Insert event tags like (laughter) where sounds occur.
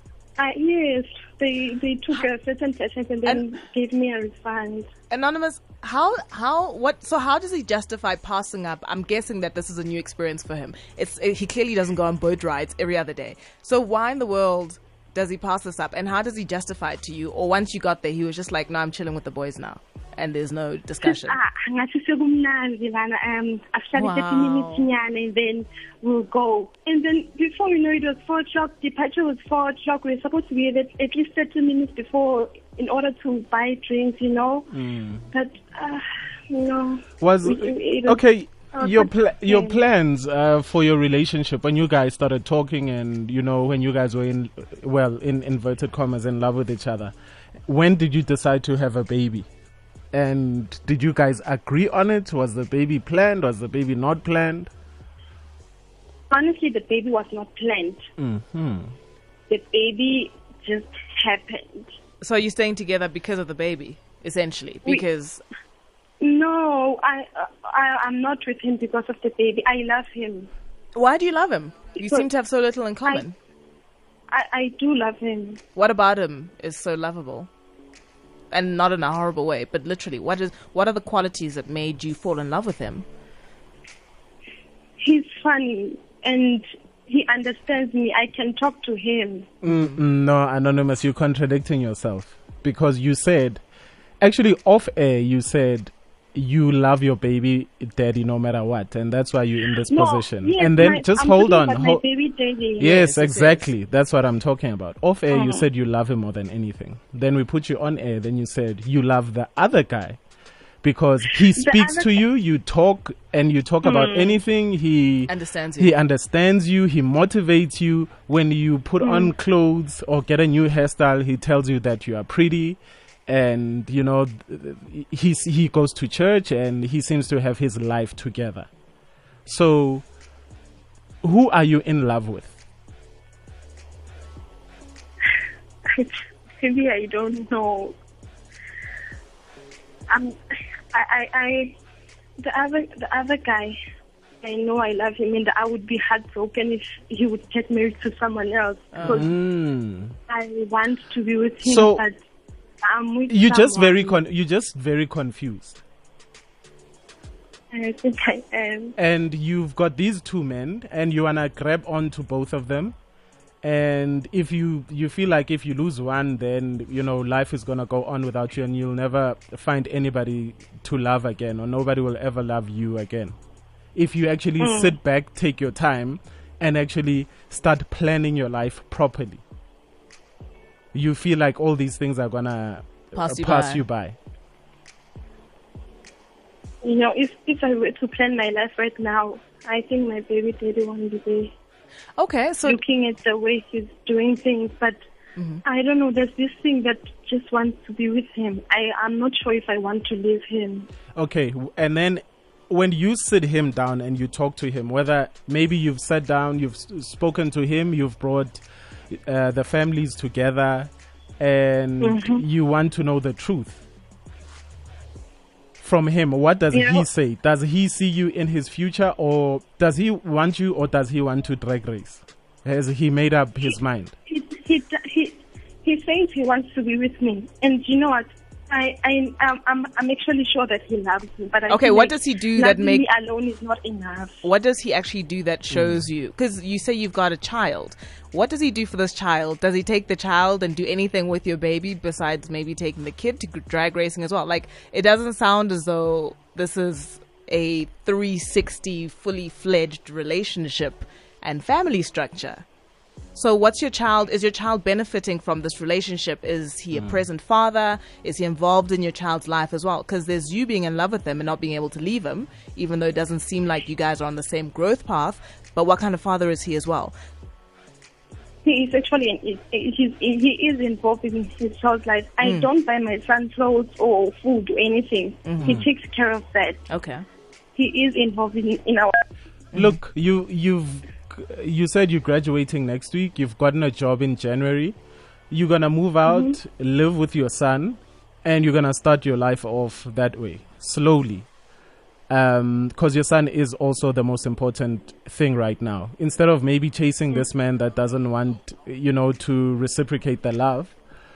Uh, yes, they they took a certain percent and then gave me a refund. Anonymous, how how what? So how does he justify passing up? I'm guessing that this is a new experience for him. It's he clearly doesn't go on boat rides every other day. So why in the world does he pass this up? And how does he justify it to you? Or once you got there, he was just like, "No, I'm chilling with the boys now," and there's no discussion. Ah, ngathi sekumnandi lana um after Wow. 30 minutes and then we'll go. And then before we know it was 4 o'clock, departure was 4 o'clock. We were supposed to be there at least 30 minutes before in order to buy drinks, you know. But, uh, no. Was It- it was- okay. Oh, Your that's pla- your plans uh, for your relationship when you guys started talking and you know when you guys were in well in inverted commas in love with each other. When did you decide to have a baby? And did you guys agree on it? Was the baby planned? Was the baby not planned? Honestly, the baby was not planned. hmm The baby just happened. So you're staying together because of the baby, essentially, We- because No, I, uh, I I'm not with him because of the baby. I love him. why do you love him? You Because seem to have so little in common. I, I do love him. What about him is so lovable? And not in a horrible way, but literally, what is what are the qualities that made you fall in love with him? He's funny and he understands me. I can talk to him. Mm, no, anonymous, you're contradicting yourself because you said, actually off air, you said you love your baby daddy no matter what, and that's why you're in this No, position. yes, and then my- just I'm hold on. about hol- my baby daddy. Yes, Yes, it exactly. That's what I'm talking about. Off air, you Oh. said you love him more than anything. Then we put you on air. Then you said you love the other guy because he speaks to you. You talk and you talk about anything. He Understands you. He understands you. He motivates you. When you put on Mm. clothes or get a new hairstyle, he tells you that you are pretty. And you know, he's, he goes to church and he seems to have his life together. So, who are you in love with? (laughs) Maybe I don't know. Um, I, I, I, the other, the other guy. I know I love him, and I would be heartbroken if he would get married to someone else because Mm. I want to be with him. So, but I'm with You just very con- you just very confused. I think I am. And you've got these two men, and you wanna grab onto both of them. And if you you feel like if you lose one, then you know life is gonna go on without you, and you'll never find anybody to love again, or nobody will ever love you again. If you actually Hmm. sit back, take your time, and actually start planning your life properly, you feel like all these things are gonna Pass uh, you pass by. you by. You know, if if I were to plan my life right now, I think my baby daddy won't be there. Okay, so looking at the way he's doing things, but Mm-hmm. I don't know. There's this thing that just wants to be with him. I I'm not sure if I want to leave him. Okay, and then when you sit him down and you talk to him, whether maybe you've sat down, you've spoken to him, you've brought uh, the families together, and Mm-hmm. you want to know the truth from him. What does You he know- say? Does he see you in his future, or does he want you, or does he want to drag race? Has he made up his mind? He he he he says he wants to be with me, and you know what? I I I'm I'm, I'm actually sure that he loves me, but I Okay, what like does he do that makes me alone is not enough? what does he actually do that shows you? Because you say you've got a child. What does he do for this child? Does he take the child and do anything with your baby besides maybe taking the kid to drag racing as well? Like, it doesn't sound as though this is a 360 fully fledged relationship and family structure. So, what's your child? Is your child benefiting from this relationship? Is he a Hmm. present father? Is he involved in your child's life as well? Because there's you being in love with him and not being able to leave him, even though it doesn't seem like you guys are on the same growth path. But what kind of father is he as well? He is actually an, he's, he is involved in his child's life. I Hmm. don't buy my son clothes or food or anything. Mm-hmm. He takes care of that. Okay. He is involved in, in our. Look, you you've you said you're graduating next week. You've gotten a job in January. You're gonna move out, mm-hmm. live with your son, and you're gonna start your life off that way slowly. Um, because your son is also the most important thing right now. Instead of maybe chasing mm. this man that doesn't want, you know, to reciprocate the love,